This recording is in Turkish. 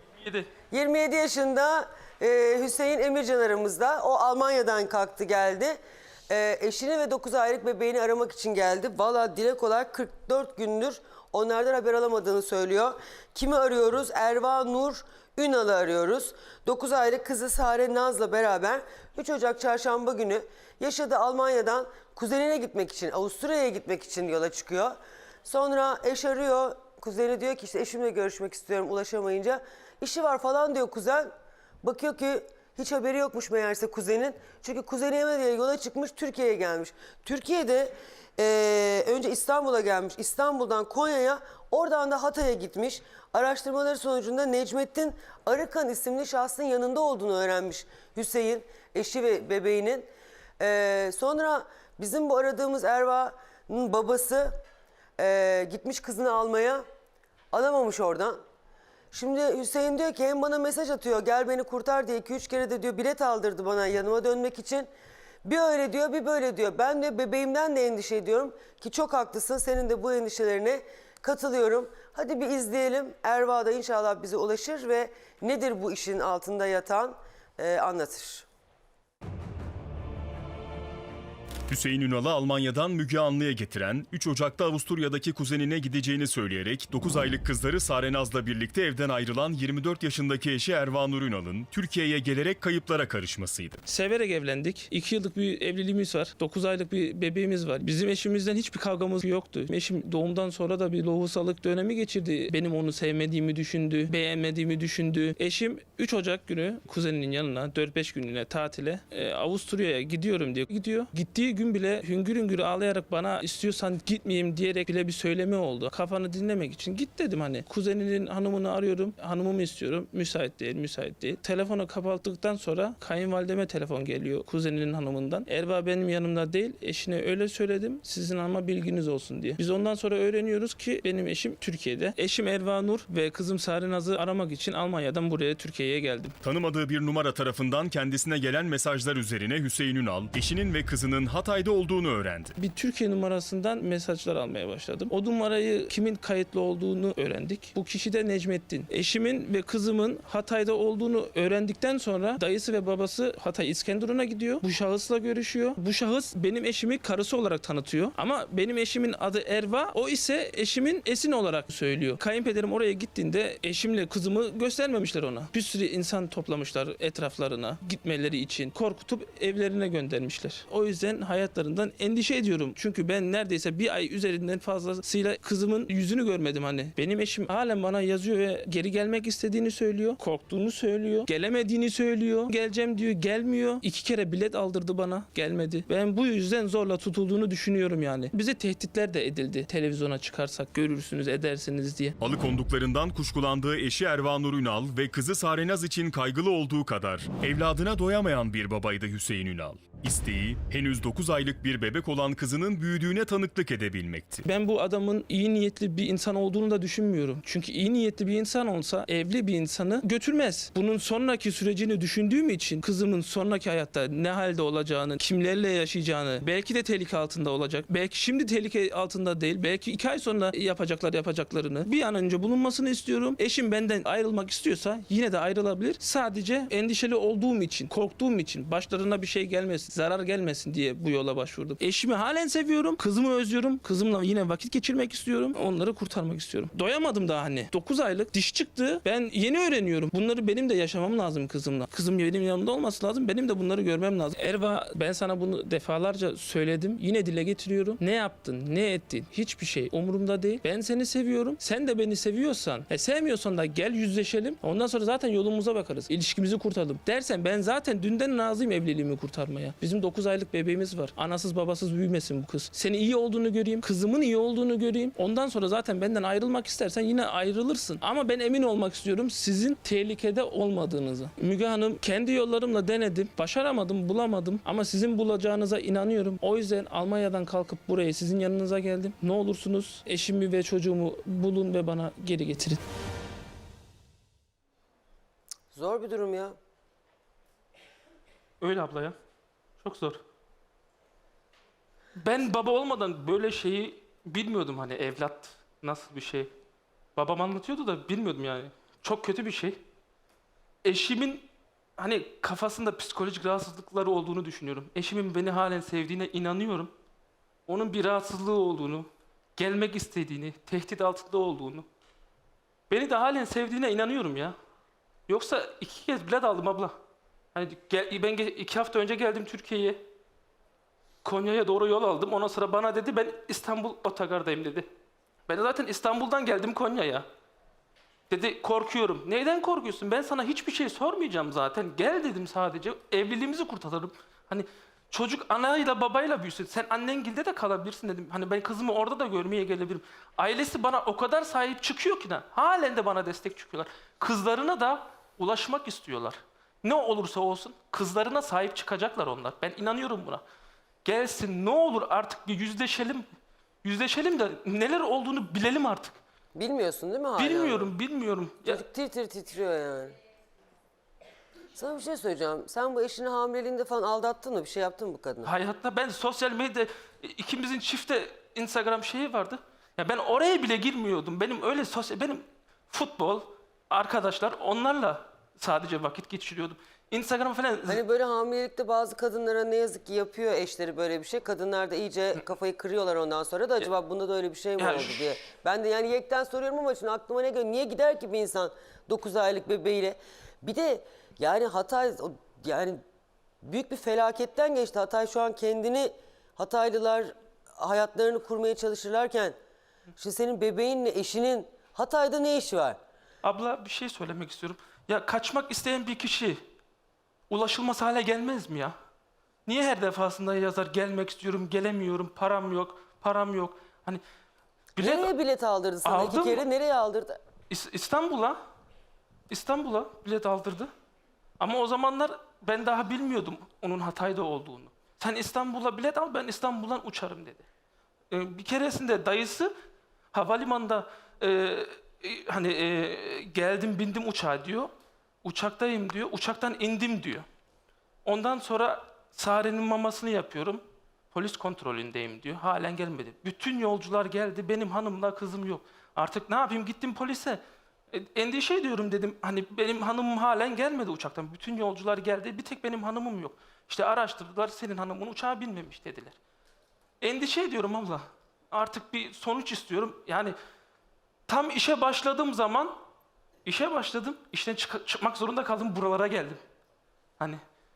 7. 27 yaşında e, Hüseyin Emircan aramızda. O Almanya'dan kalktı geldi. E, eşini ve 9 aylık bebeğini aramak için geldi. Valla dilek olarak 44 gündür onlardan haber alamadığını söylüyor. Kimi arıyoruz? Erva Nur Ünal'ı arıyoruz. 9 aylık kızı Sare Naz'la beraber 3 Ocak çarşamba günü yaşadığı Almanya'dan kuzenine gitmek için, Avusturya'ya gitmek için yola çıkıyor. Sonra eş arıyor. Kuzeni diyor ki işte eşimle görüşmek istiyorum ulaşamayınca. İşi var falan diyor kuzen. Bakıyor ki hiç haberi yokmuş meğerse kuzenin. Çünkü kuzeni yeme diye yola çıkmış Türkiye'ye gelmiş. Türkiye'de eee, önce İstanbul'a gelmiş. İstanbul'dan Konya'ya oradan da Hatay'a gitmiş. Araştırmaları sonucunda Necmettin Arıkan isimli şahsın yanında olduğunu öğrenmiş Hüseyin eşi ve bebeğinin. Eee, sonra bizim bu aradığımız Erva'nın babası eee, gitmiş kızını almaya alamamış oradan. Şimdi Hüseyin diyor ki hem bana mesaj atıyor gel beni kurtar diye 2-3 kere de diyor bilet aldırdı bana yanıma dönmek için. Bir öyle diyor bir böyle diyor. Ben de bebeğimden de endişe ediyorum ki çok haklısın senin de bu endişelerine katılıyorum. Hadi bir izleyelim. Erva da inşallah bize ulaşır ve nedir bu işin altında yatan e, anlatır. Hüseyin Ünal'ı Almanya'dan Müge Anlı'ya getiren, 3 Ocak'ta Avusturya'daki kuzenine gideceğini söyleyerek 9 aylık kızları Sare Naz'la birlikte evden ayrılan 24 yaşındaki eşi Erva Nur Ünal'ın Türkiye'ye gelerek kayıplara karışmasıydı. Severek evlendik. 2 yıllık bir evliliğimiz var. 9 aylık bir bebeğimiz var. Bizim eşimizden hiçbir kavgamız yoktu. Eşim doğumdan sonra da bir lohusalık dönemi geçirdi. Benim onu sevmediğimi düşündü, beğenmediğimi düşündü. Eşim 3 Ocak günü kuzeninin yanına 4-5 günlüğüne tatile e, Avusturya'ya gidiyorum diye gidiyor. Gittiği gün bile hüngür hüngür ağlayarak bana istiyorsan gitmeyeyim diyerek bile bir söylemi oldu. Kafanı dinlemek için git dedim hani. Kuzeninin hanımını arıyorum. Hanımımı istiyorum. Müsait değil, müsait değil. Telefonu kapattıktan sonra kayınvalideme telefon geliyor kuzeninin hanımından. Erba benim yanımda değil. Eşine öyle söyledim. Sizin ama bilginiz olsun diye. Biz ondan sonra öğreniyoruz ki benim eşim Türkiye'de. Eşim Erva Nur ve kızım Sare Naz'ı aramak için Almanya'dan buraya Türkiye'ye geldim. Tanımadığı bir numara tarafından kendisine gelen mesajlar üzerine Hüseyin Ünal, eşinin ve kızının Hatay'da olduğunu öğrendi. Bir Türkiye numarasından mesajlar almaya başladım. O numarayı kimin kayıtlı olduğunu öğrendik. Bu kişi de Necmettin. Eşimin ve kızımın Hatay'da olduğunu öğrendikten sonra dayısı ve babası Hatay İskenderun'a gidiyor. Bu şahısla görüşüyor. Bu şahıs benim eşimi karısı olarak tanıtıyor. Ama benim eşimin adı Erva. O ise eşimin esin olarak söylüyor. Kayınpederim oraya gittiğinde eşimle kızımı göstermemişler ona. Bir sürü insan toplamışlar etraflarına gitmeleri için. Korkutup evlerine göndermişler. O yüzden hayatlarından endişe ediyorum. Çünkü ben neredeyse bir ay üzerinden fazlasıyla kızımın yüzünü görmedim hani. Benim eşim halen bana yazıyor ve geri gelmek istediğini söylüyor. Korktuğunu söylüyor. Gelemediğini söylüyor. Geleceğim diyor gelmiyor. İki kere bilet aldırdı bana gelmedi. Ben bu yüzden zorla tutulduğunu düşünüyorum yani. Bize tehditler de edildi. Televizyona çıkarsak görürsünüz edersiniz diye. Alıkonduklarından kuşkulandığı eşi Erva Nur Ünal ve kızı Sare Naz için kaygılı olduğu kadar evladına doyamayan bir babaydı Hüseyin Ünal. İsteği henüz 9 aylık bir bebek olan kızının büyüdüğüne tanıklık edebilmekti. Ben bu adamın iyi niyetli bir insan olduğunu da düşünmüyorum. Çünkü iyi niyetli bir insan olsa evli bir insanı götürmez. Bunun sonraki sürecini düşündüğüm için kızımın sonraki hayatta ne halde olacağını, kimlerle yaşayacağını, belki de tehlike altında olacak. Belki şimdi tehlike altında değil. Belki iki ay sonra yapacaklar yapacaklarını bir an önce bulunmasını istiyorum. Eşim benden ayrılmak istiyorsa yine de ayrılabilir. Sadece endişeli olduğum için, korktuğum için başlarına bir şey gelmesin, zarar gelmesin diye bu yola başvurdum. Eşimi halen seviyorum. Kızımı özlüyorum. Kızımla yine vakit geçirmek istiyorum. Onları kurtarmak istiyorum. Doyamadım daha hani. 9 aylık diş çıktı. Ben yeni öğreniyorum. Bunları benim de yaşamam lazım kızımla. Kızım benim yanımda olması lazım. Benim de bunları görmem lazım. Erva ben sana bunu defalarca söyledim. Yine dile getiriyorum. Ne yaptın? Ne ettin? Hiçbir şey umurumda değil. Ben seni seviyorum. Sen de beni seviyorsan, e, sevmiyorsan da gel yüzleşelim. Ondan sonra zaten yolumuza bakarız. İlişkimizi kurtaralım. Dersen ben zaten dünden razıyım evliliğimi kurtarmaya. Bizim 9 aylık bebeğimiz var. Anasız babasız büyümesin bu kız. Senin iyi olduğunu göreyim. Kızımın iyi olduğunu göreyim. Ondan sonra zaten benden ayrılmak istersen yine ayrılırsın. Ama ben emin olmak istiyorum sizin tehlikede olmadığınızı. Müge Hanım kendi yollarımla denedim. Başaramadım, bulamadım. Ama sizin bulacağınıza inanıyorum. O yüzden Almanya'dan kalkıp buraya sizin yanınıza geldim. Ne olursunuz eşimi ve çocuğumu bulun ve bana geri getirin. Zor bir durum ya. Öyle abla ya. Çok zor. Ben baba olmadan böyle şeyi bilmiyordum hani evlat nasıl bir şey. Babam anlatıyordu da bilmiyordum yani. Çok kötü bir şey. Eşimin hani kafasında psikolojik rahatsızlıkları olduğunu düşünüyorum. Eşimin beni halen sevdiğine inanıyorum. Onun bir rahatsızlığı olduğunu, gelmek istediğini, tehdit altında olduğunu. Beni de halen sevdiğine inanıyorum ya. Yoksa iki kez bilet aldım abla. Hani gel, ben iki hafta önce geldim Türkiye'ye. Konya'ya doğru yol aldım. Ondan sonra bana dedi ben İstanbul otogardayım dedi. Ben de zaten İstanbul'dan geldim Konya'ya. Dedi korkuyorum. Neyden korkuyorsun? Ben sana hiçbir şey sormayacağım zaten. Gel dedim sadece. Evliliğimizi kurtarırım. Hani çocuk anayla babayla büyüsün. Sen annengilde de kalabilirsin dedim. Hani ben kızımı orada da görmeye gelebilirim. Ailesi bana o kadar sahip çıkıyor ki de halen de bana destek çıkıyorlar. Kızlarına da ulaşmak istiyorlar. Ne olursa olsun kızlarına sahip çıkacaklar onlar. Ben inanıyorum buna. Gelsin ne olur artık bir yüzleşelim. Yüzleşelim de neler olduğunu bilelim artık. Bilmiyorsun değil mi hala? Bilmiyorum, bilmiyorum. Ya, Çocuk tir tir titriyor yani. Sana bir şey söyleyeceğim. Sen bu eşini hamileliğinde falan aldattın mı? Bir şey yaptın mı bu kadına? hayatta ben sosyal medyada ikimizin çifte Instagram şeyi vardı. Ya ben oraya bile girmiyordum. Benim öyle sosyal benim futbol, arkadaşlar onlarla sadece vakit geçiriyordum. Instagram falan Hani böyle hamilelikte bazı kadınlara ne yazık ki yapıyor eşleri böyle bir şey. Kadınlar da iyice kafayı kırıyorlar ondan sonra da acaba bunda da öyle bir şey mi Ya oldu diye. Ben de yani yekten soruyorum ama şimdi aklıma ne geliyor? Niye gider ki bir insan 9 aylık bebeğiyle? Bir de yani Hatay o- yani büyük bir felaketten geçti. Hatay şu an kendini Hataylılar hayatlarını kurmaya çalışırlarken şimdi senin bebeğinle eşinin Hatay'da ne işi var? abla bir şey söylemek istiyorum. Ya kaçmak isteyen bir kişi ulaşılmaz hale gelmez mi ya? Niye her defasında yazar gelmek istiyorum, gelemiyorum, param yok, param yok. Hani bilet Nereye bilet aldırdı sana iki Aldım. kere? Nereye aldırdı? İs- İstanbul'a İstanbul'a bilet aldırdı. Ama o zamanlar ben daha bilmiyordum onun Hatay'da olduğunu. Sen İstanbul'a bilet al ben İstanbul'dan uçarım dedi. Ee, bir keresinde dayısı havalimanında e, e, hani e, geldim bindim uçağa diyor. Uçaktayım diyor. Uçaktan indim diyor. Ondan sonra Sare'nin mamasını yapıyorum. Polis kontrolündeyim diyor. Halen gelmedi. Bütün yolcular geldi. Benim hanımla kızım yok. Artık ne yapayım? Gittim polise. E, endişe ediyorum dedim. Hani benim hanımım halen gelmedi uçaktan. Bütün yolcular geldi. Bir tek benim hanımım yok. İşte araştırdılar. Senin hanımın uçağa binmemiş dediler. Endişe ediyorum abla. Artık bir sonuç istiyorum. Yani tam işe başladığım zaman işe başladım. İşten çık- çıkmak zorunda kaldım. Buralara geldim. Hani